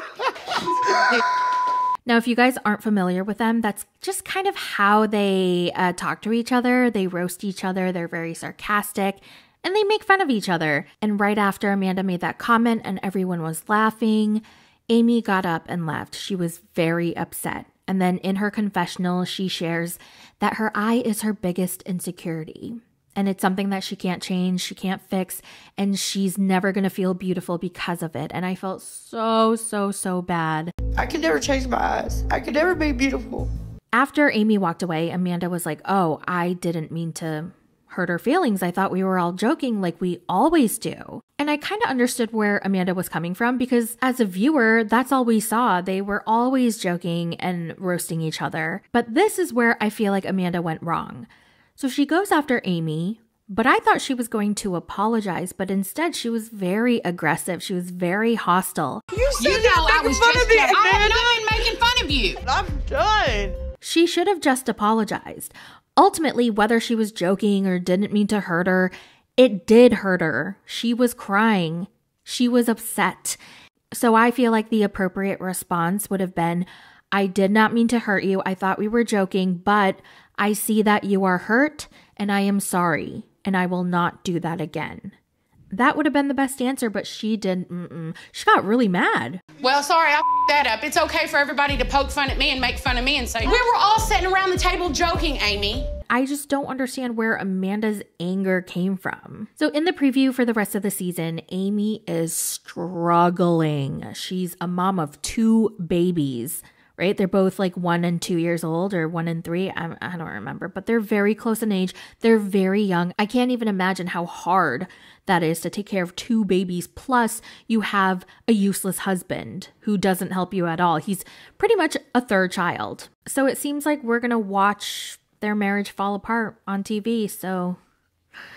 Now, if you guys aren't familiar with them, that's just kind of how they uh, talk to each other. They roast each other, they're very sarcastic, and they make fun of each other. And right after Amanda made that comment and everyone was laughing, Amy got up and left. She was very upset. And then in her confessional, she shares that her eye is her biggest insecurity and it's something that she can't change, she can't fix, and she's never gonna feel beautiful because of it. And I felt so, so, so bad. I could never change my eyes. I could never be beautiful. After Amy walked away, Amanda was like, Oh, I didn't mean to hurt her feelings. I thought we were all joking like we always do. And I kind of understood where Amanda was coming from because as a viewer, that's all we saw. They were always joking and roasting each other. But this is where I feel like Amanda went wrong. So she goes after Amy, but I thought she was going to apologize, but instead she was very aggressive. She was very hostile. You said You know I was fun just of me, I have not been making fun of you. I'm done. She should have just apologized. Ultimately, whether she was joking or didn't mean to hurt her, it did hurt her. She was crying. She was upset. So I feel like the appropriate response would have been I did not mean to hurt you. I thought we were joking, but I see that you are hurt and I am sorry, and I will not do that again. That would have been the best answer, but she didn't. Mm-mm. She got really mad. Well, sorry, I that up. It's okay for everybody to poke fun at me and make fun of me and say, We were all sitting around the table joking, Amy. I just don't understand where Amanda's anger came from. So, in the preview for the rest of the season, Amy is struggling. She's a mom of two babies, right? They're both like one and two years old, or one and three. I, I don't remember, but they're very close in age. They're very young. I can't even imagine how hard that is to take care of two babies. Plus, you have a useless husband who doesn't help you at all. He's pretty much a third child. So, it seems like we're going to watch their marriage fall apart on TV. So,